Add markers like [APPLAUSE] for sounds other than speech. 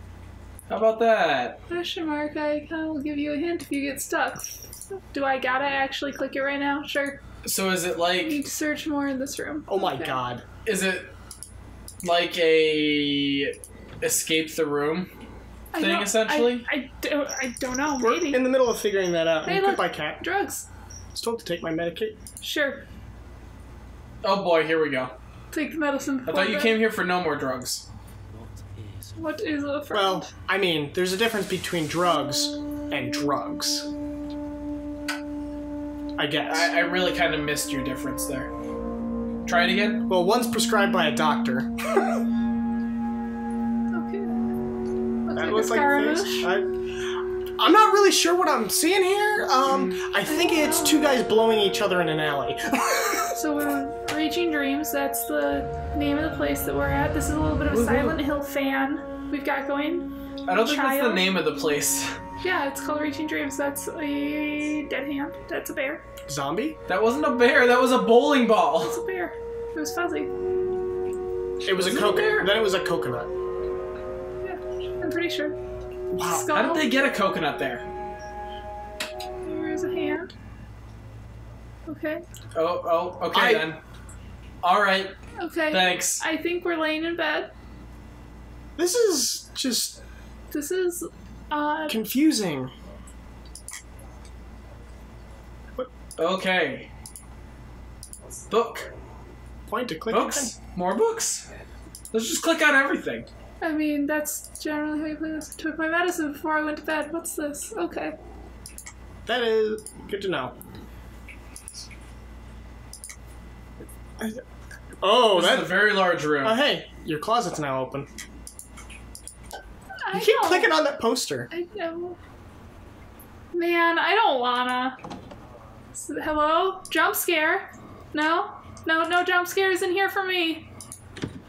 How about that? Question mark icon will give you a hint if you get stuck. Do I gotta actually click it right now? Sure. So is it You like need to search more in this room. Oh my Okay. god. is it like a escape the room? Thing, don't- essentially? I, I, don't, I don't know. We're Maybe. in the middle of figuring that out. Hey, And look. Goodbye, cat. Drugs. Still have to take my medicate. Sure. Oh boy, here we go. Take the medicine. I thought you bed. came here for no more drugs. What is a friend? Well, I mean, there's a difference between drugs and drugs. I guess. I, I really kind of missed your difference there. Try it again. well, one's prescribed by a doctor. [LAUGHS] okay. Looks That like looks a like a Scaramouche. face. I, I'm not really sure what I'm seeing here. Um, I think it's two guys blowing each other in an alley. [LAUGHS] So we're reaching dreams. That's the name of the place that we're at. This is a little bit of a Woohoo. Silent Hill fan we've got going. I don't think that's the name of the place. Yeah, it's called Reaching Dreams. That's a dead hand. That's a bear. Zombie? That wasn't a bear. That was a bowling ball. It's a bear. It was fuzzy. It was a Was a coconut. Then it was a coconut. Yeah, I'm pretty sure. Wow. Skull. How did they get a coconut there? There is a hand. Okay. Oh, oh, okay I- then. All right, Okay. thanks. I think we're laying in bed. This is just This is uh confusing. Okay. Book. Point to click. Books. More books. Let's just click on everything. I mean that's generally how you play this. I Took my medicine before I went to bed. What's this? Okay. That is good to know. Oh, that's a very large room. Oh, hey, your closet's now open. I You keep know. clicking on that poster. I know. Man, I don't wanna. Hello? Jump scare? No? No, no jump scares in here for me.